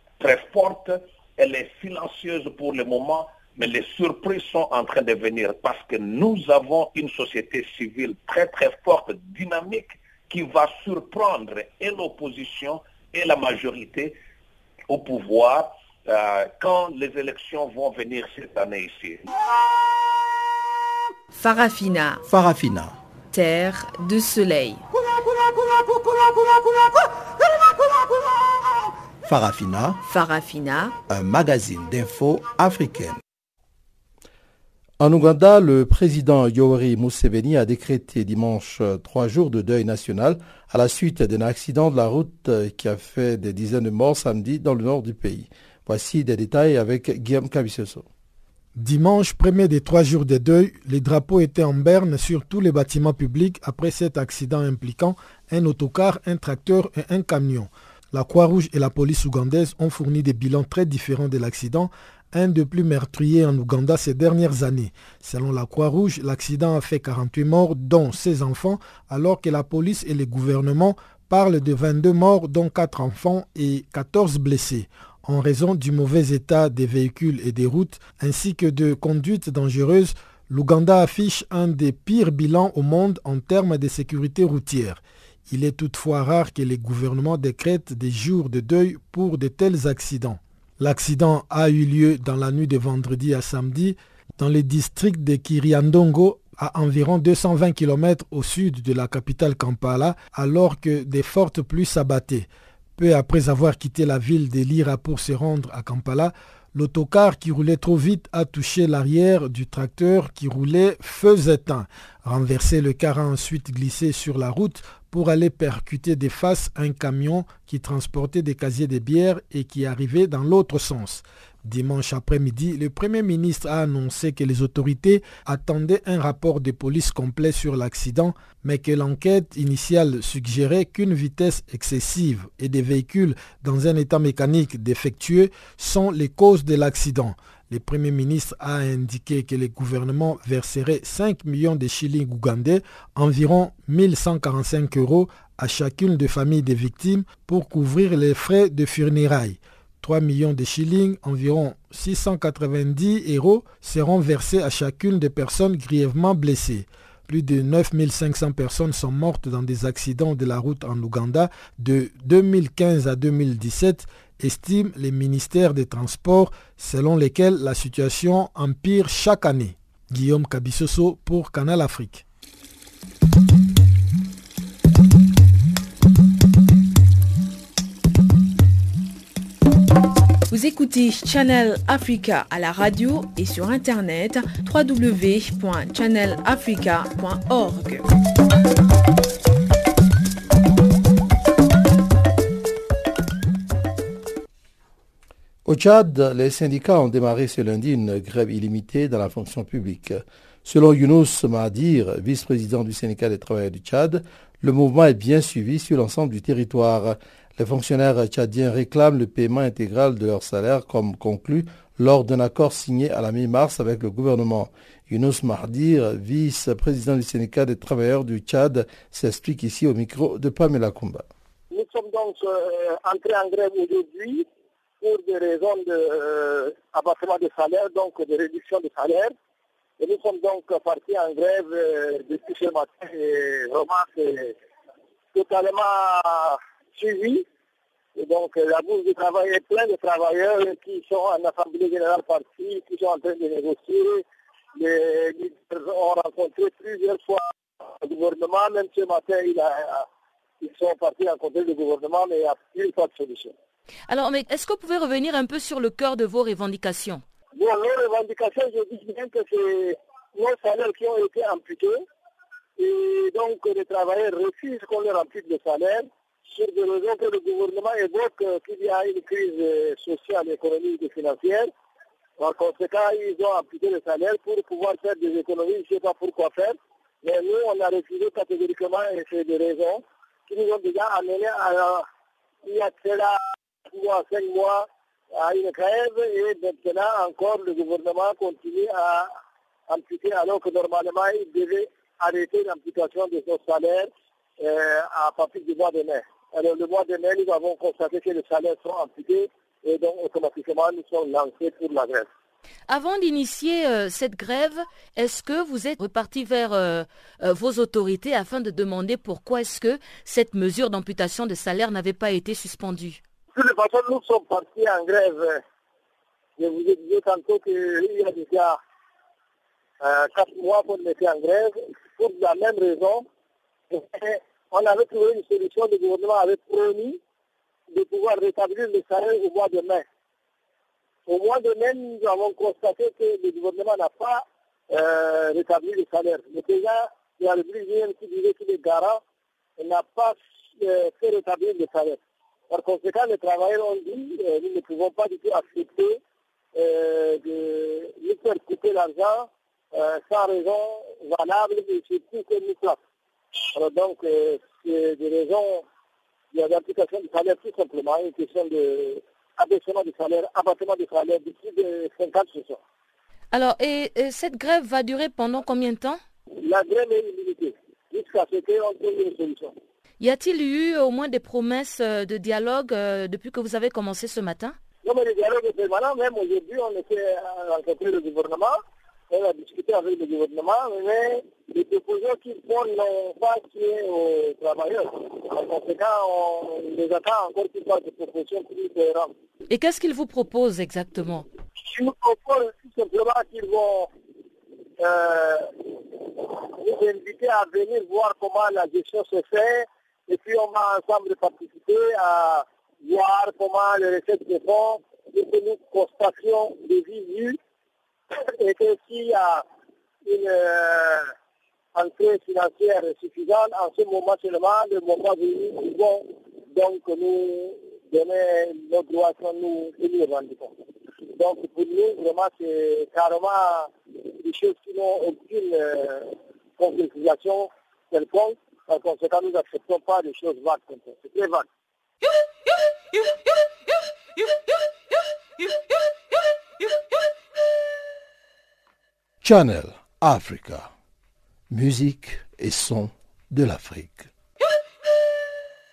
très forte. Elle est silencieuse pour le moment, mais les surprises sont en train de venir parce que nous avons une société civile très très forte, dynamique, qui va surprendre et l'opposition et la majorité au pouvoir euh, quand les élections vont venir cette année ici. Farafina. Farafina. Terre de soleil. Farafina. Farafina. Un magazine d'infos africaine. En Ouganda, le président Yoweri Museveni a décrété dimanche euh, trois jours de deuil national à la suite d'un accident de la route euh, qui a fait des dizaines de morts samedi dans le nord du pays. Voici des détails avec Guillaume Cabissoso. Dimanche, premier des trois jours de deuil, les drapeaux étaient en berne sur tous les bâtiments publics après cet accident impliquant un autocar, un tracteur et un camion. La Croix-Rouge et la police ougandaise ont fourni des bilans très différents de l'accident, un des plus meurtriers en Ouganda ces dernières années. Selon la Croix-Rouge, l'accident a fait 48 morts, dont 16 enfants, alors que la police et les gouvernements parlent de 22 morts, dont 4 enfants et 14 blessés en raison du mauvais état des véhicules et des routes, ainsi que de conduites dangereuses, l'Ouganda affiche un des pires bilans au monde en termes de sécurité routière. Il est toutefois rare que les gouvernements décrètent des jours de deuil pour de tels accidents. L'accident a eu lieu dans la nuit de vendredi à samedi dans le district de Kiriandongo, à environ 220 km au sud de la capitale Kampala, alors que des fortes pluies s'abattaient. Peu après avoir quitté la ville de Lira pour se rendre à Kampala, l'autocar qui roulait trop vite a touché l'arrière du tracteur qui roulait feu éteint. Renversé, le car a ensuite glissé sur la route pour aller percuter des faces un camion qui transportait des casiers de bière et qui arrivait dans l'autre sens. Dimanche après-midi, le Premier ministre a annoncé que les autorités attendaient un rapport de police complet sur l'accident, mais que l'enquête initiale suggérait qu'une vitesse excessive et des véhicules dans un état mécanique défectueux sont les causes de l'accident. Le Premier ministre a indiqué que le gouvernement verserait 5 millions de shillings ougandais, environ 1145 euros, à chacune des familles des victimes pour couvrir les frais de funérailles. 3 millions de shillings, environ 690 euros, seront versés à chacune des personnes grièvement blessées. Plus de 9500 personnes sont mortes dans des accidents de la route en Ouganda de 2015 à 2017, estiment les ministères des Transports, selon lesquels la situation empire chaque année. Guillaume Kabissoso pour Canal Afrique. Vous écoutez Channel Africa à la radio et sur internet www.channelafrica.org. Au Tchad, les syndicats ont démarré ce lundi une grève illimitée dans la fonction publique. Selon Younous Mahadir, vice-président du syndicat des travailleurs du Tchad, le mouvement est bien suivi sur l'ensemble du territoire. Les fonctionnaires tchadiens réclament le paiement intégral de leur salaire comme conclu lors d'un accord signé à la mi-mars avec le gouvernement. Younous Mahdir, vice-président du syndicat des travailleurs du Tchad, s'explique ici au micro de Pamela Kumba. Nous sommes donc euh, entrés en grève aujourd'hui pour des raisons d'abattement de, euh, de salaire, donc de réduction de salaire. Et nous sommes donc partis en grève euh, depuis ce matin et vraiment c'est totalement suivi. Et donc la bourse du travail est pleine de travailleurs qui sont en Assemblée générale partie, qui sont en train de négocier. Les ont rencontré plusieurs fois le gouvernement, même ce matin ils sont partis rencontrer le gouvernement, mais il n'y a plus pas de solution. Alors, mais est-ce que vous pouvez revenir un peu sur le cœur de vos revendications? Bon, nos revendications, je dis bien que c'est nos salaires qui ont été amputés. Et donc, les travailleurs refusent qu'on leur ampute le salaire sur des raisons que le gouvernement évoque qu'il y a une crise sociale, économique et financière. Par conséquent, ils ont amputé le salaire pour pouvoir faire des économies, je ne sais pas pourquoi faire. Mais nous, on a refusé catégoriquement et c'est des raisons qui nous ont déjà amenés à, y a cela mois, cinq mois à une grève et maintenant encore le gouvernement continue à amputer alors que normalement il devait arrêter l'amputation de son salaire euh, à partir du mois de mai. Alors le mois de mai, nous avons constaté que les salaires sont amputés et donc automatiquement nous sommes lancés pour la grève. Avant d'initier euh, cette grève, est-ce que vous êtes reparti vers euh, vos autorités afin de demander pourquoi est-ce que cette mesure d'amputation de salaire n'avait pas été suspendue? De toute façon, nous sommes partis en grève. Je vous ai dit tantôt qu'il y a déjà quatre mois qu'on était en grève pour la même raison. On avait trouvé une solution, le gouvernement avait promis de pouvoir rétablir le salaire au mois de mai. Au mois de mai, nous avons constaté que le gouvernement n'a pas euh, rétabli le salaire. Le président de la République qui disait qu'il est garant n'a pas euh, fait rétablir le salaire. Par conséquent, les travailleurs ont dit euh, nous ne pouvons pas du tout accepter euh, de nous faire couper l'argent euh, sans raison valable et surtout que nous place. Alors donc, euh, c'est des raisons il y a l'application du salaire tout simplement, une question de abaissement du salaire, abattement du salaire de plus de 50 Alors, et, et, cette grève va durer pendant combien de temps? La grève est illimitée, jusqu'à ce qu'on trouve une solution. Y a-t-il eu au moins des promesses de dialogue euh, depuis que vous avez commencé ce matin? Non, mais le dialogue est permanent. Même aujourd'hui, on était rencontré le gouvernement, on a discuté avec le gouvernement, mais les propositions qu'ils font n'ont pas tué aux travailleurs. En conséquent, on les attend encore qu'ils fassent des propositions plus cohérentes. Et qu'est-ce qu'ils vous proposent exactement? Ils nous proposent tout simplement qu'ils vont euh, nous inviter à venir voir comment la gestion se fait et puis on va ensemble participer à voir comment les recettes se font que nous constations des vies et que s'il y a une euh, entrée financière suffisante, en ce moment seulement, le moment venu, nous pouvons donc nous donner notre droit sans nous rendu compte. Donc pour nous, vraiment, c'est carrément des choses qui n'ont aucune euh, concrétisation quelconque. Nous pas choses vagues comme ça. Channel Africa. Musique et son de l'Afrique.